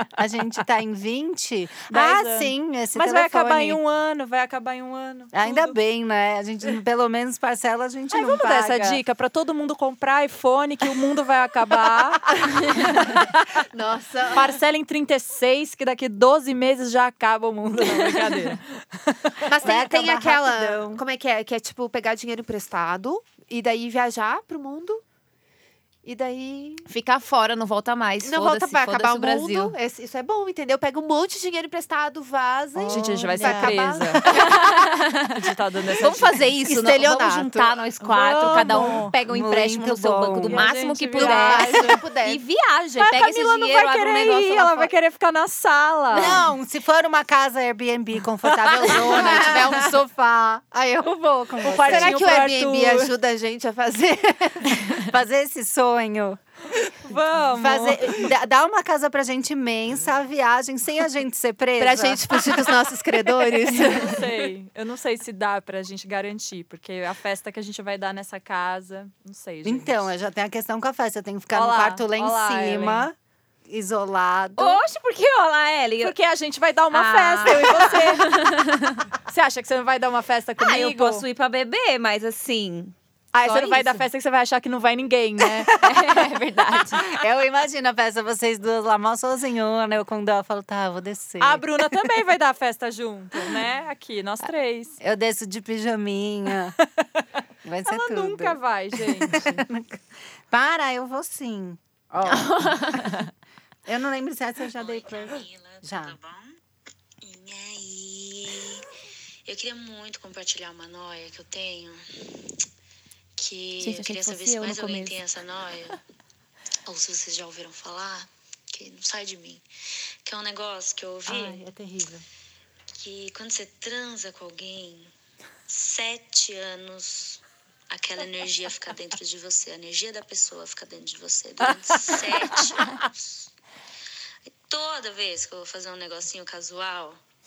A gente tá em 20. ah, Dez anos. sim, esse Mas vai acabar telefone. em um ano, vai acabar em um ano. Ainda tudo. bem, né? A gente, pelo menos parcela, a gente Ai, não vamos paga. dar essa dica pra todo mundo comprar iPhone, que o mundo vai acabar. Nossa. Parcela em 36, que daqui 12 meses já acaba o mundo. Não, brincadeira. Mas Vai tem, tem acabar aquela. rapidão. Como é que é? Que é tipo pegar dinheiro emprestado e daí viajar pro mundo. E daí. Ficar fora, não volta mais. Não foda-se, volta pra foda-se acabar o o Brasil. mundo. Esse- isso é bom, entendeu? Pega um monte de dinheiro emprestado, vaza. e- Gente, a gente vai ser Vai acabar. presa. A gente tá dando essa Vamos dica. fazer isso, não? Vamos Estelionato. juntar nós quatro, cada um Vamos. pega um empréstimo Muito no seu bom. banco do E a máximo gente que Do puder. máximo que puder. E viaja, Mas "Ah, a pega Camila esse não dinheiro, vai abre um querer negócio ir, lá ela fora. vai querer ficar na sala. Não, se for uma casa Airbnb confortável zona, tiver um sofá, aí eu vou com você. quartinho Será que o pro Airbnb Arthur. ajuda a gente a fazer? Fazer esse sonho. Vamos. Fazer, dá- dá uma casa pra gente imensa, a viagem, sem a gente ser presa. pra gente fugir dos nossos credores? né? Eu não sei. Eu não sei se dá pra gente garantir, porque a festa que a gente vai dar nessa casa, não sei, gente. Então, eu já tenho a questão com a festa. Eu tenho que ficar Olá, no quarto lá em olá, cima, isolado. Então. Oxe, por que olá, Ellen? Porque a gente vai dar uma Ah. festa, eu e você. você acha que você não vai dar uma festa comigo? Ah, eu posso ir pra beber, mas assim. Ah, só você não vai isso. dar festa que você vai achar que não vai ninguém, né? É verdade. Eu imagino a festa, vocês duas lá mal sozinhona. Eu com dó, eu falo, tá, eu vou descer. É. a Bruna também vai dar festa junto, né? Aqui, nós três. Eu desço de pijaminha. Vai ser Ela tudo. nunca vai, gente. Para, eu vou sim. Ó. eu não lembro se essa eu já dei pra. Camila, Já. tudo bom? E aí? Eu queria muito compartilhar uma noia que eu tenho. Que Gente, achei eu queria que fosse saber se eu no mais alguém começo. tem essa noia. ou se vocês já ouviram falar. Que não sai de mim. Que é um negócio que eu ouvi Ai, é terrível. que quando você transa com alguém, sete anos, aquela energia fica dentro de você. A energia da pessoa fica dentro de você durante sete anos. E toda vez que eu vou fazer um negocinho casual,